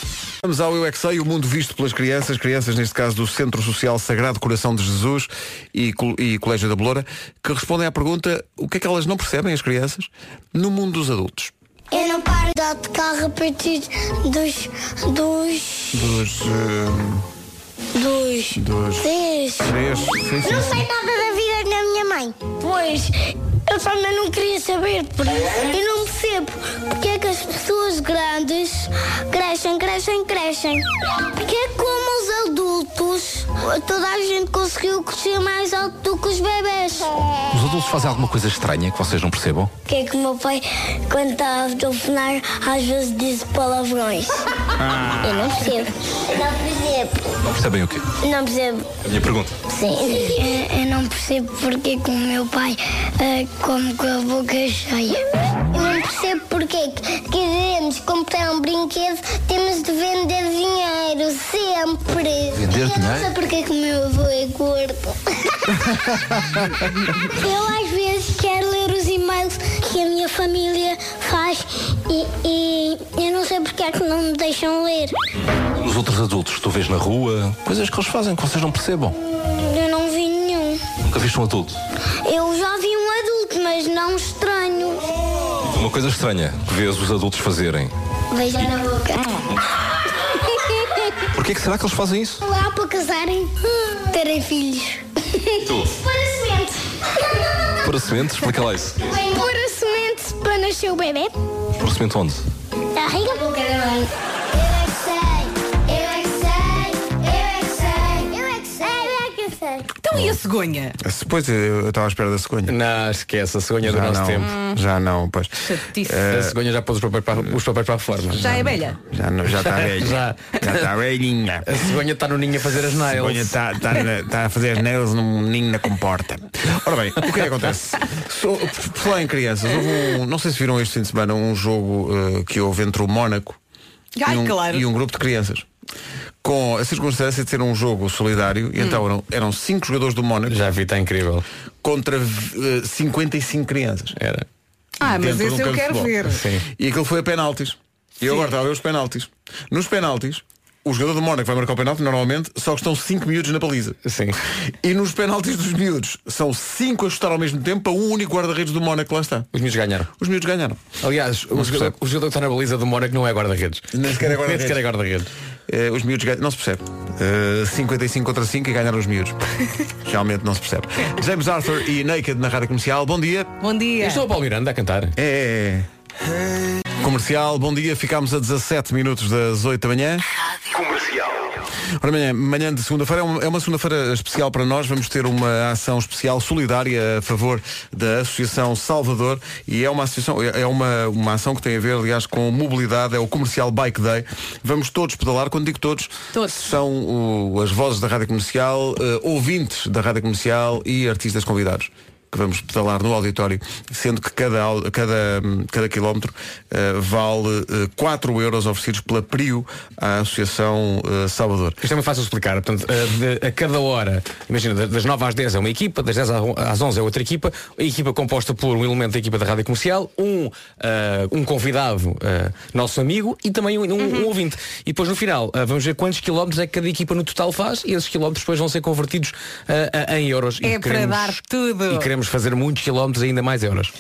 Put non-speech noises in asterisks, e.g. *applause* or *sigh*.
Vamos ao Eu É Que Sei, o mundo visto pelas crianças. Crianças, neste caso, do Centro Social Sagrado Coração de Jesus e, Col- e Colégio da Beloura, que respondem à pergunta o que é que elas não percebem, as crianças, no mundo dos adultos. Eu não paro de autocarro a partir dos. dos. Dos... eh, dos. Dos- três. Três, sim, Eu sim. não sei nada da vida da minha mãe. Pois, eu também não queria saber, por isso eu não percebo porque é que as pessoas grandes crescem, crescem, crescem. Porque é que como os adultos, toda a gente conseguiu crescer mais alto do que os bebés. Os adultos fazem alguma coisa estranha que vocês não percebam? Porque é que o meu pai, quando está a telefonar, às vezes diz palavrões. Ah. Eu não percebo. Não percebo. Não percebem o quê? Não percebo. A minha pergunta. Sim. Eu, eu não percebo porque é que o meu pai eh, come com a boca cheia. Eu não percebo porque é que queremos comprar um brinquedo, temos de vender dinheiro sempre. Vender eu não sei dinheiro? porque que o meu avô é gordo. eu às vezes quero ler os e-mails que a minha família faz e, e eu não sei porque é que não me deixam ler. Os outros adultos que tu vês na rua, coisas que eles fazem que vocês não percebam. Eu não vi nenhum. Nunca viste um adulto. Eu já vi um adulto, mas não estranho. Uma coisa estranha que vês os adultos fazerem. Beijo na boca. *laughs* Porquê é que será que eles fazem isso? Lá para casarem, terem filhos. Para semente. Para semente, explica lá isso. Para semente para nascer o bebê. Para semente onde? Da rica. Boca da mãe. Eu é que sei, eu é que sei, eu é que sei, eu é que sei, eu é que sei. Então e a cegonha? Pois eu eu estava à espera da cegonha. Não, esquece, a cegonha do Já nosso não, tempo. já não, pois. Eh, Chatice. A É. cegonha já pôs os papéis para, os papéis para a forma. Já é velha? Já não, já *laughs* está velha. Já. Já está velhinha. A cegonha está no ninho a fazer as nails. Cegonha está tá na- tá a fazer nails num ninho na comporta. Ora bem, o que é que acontece? So, por por falar em crianças, houve um, não sei se viram este fim de semana um jogo eh, que houve entre o Mónaco Ai, e, um, claro. e um grupo de crianças. Com a circunstância de ser um jogo solidário, e Hum. então eram, eram cinco jogadores do Mónaco Já vi, está incrível. contra eh, 55 crianças. Era. Ah, mas dentro de um esse eu campo de quero futebol. ver. Sim. E aquilo foi a penaltis. E eu agora estava a ver os penaltis. Nos penaltis, o jogador do Mónaco vai marcar o penalti normalmente, só que estão 5 miúdos na baliza. Sim. E nos penaltis dos miúdos, são 5 a chutar ao mesmo tempo para um único guarda-redes do Mónaco lá está. Os miúdos ganharam. Os miúdos ganharam. Aliás, o jogador, percebe. o jogador que está na baliza do Mónaco não é guarda-redes. Nem sequer é guarda-redes. *laughs* Nem sequer é guarda-redes. Eh, os miúdos ganham. Não se percebe. Eh, 55 contra 5 e ganharam os *laughs* miúdos. Realmente não se percebe. James Arthur e Naked na rádio comercial. Bom dia. Bom dia. Eu Estou o Paulo Miranda a cantar. É. Comercial, bom dia. Ficámos a 17 minutos das 8 da manhã. Comercial. Ora, amanhã, manhã de segunda-feira é uma, é uma segunda-feira especial para nós. Vamos ter uma ação especial solidária a favor da Associação Salvador e é uma associação, é é uma, uma ação que tem a ver, aliás, com mobilidade, é o Comercial Bike Day. Vamos todos pedalar, quando digo todos, Todos. são o- as vozes da Rádio Comercial, eh, ouvintes da Rádio Comercial e artistas convidados que vamos pedalar no auditório, sendo que cada, au- cada, hum, cada quilómetro eh, vale 4 euros oferecidos pela PRIO à Associação eh, Salvador. Isto é muito fácil de explicar. Portanto, a, Eh, de- a cada hora, imagina, da- das 9 às 10 é uma equipa, das 10 às 11 é outra equipa, a equipa composta por um elemento da equipa da rádio comercial, um, ah, um convidado, ah, nosso amigo, e também um, um- Uhum. um ouvinte. E depois no final, ah, vamos ver quantos quilómetros é que cada equipa no total faz, e esses quilómetros depois vão ser convertidos ah, ah, eh, em euros. É e para dar tudo. E queremos vamos fazer muitos quilómetros e ainda mais euros.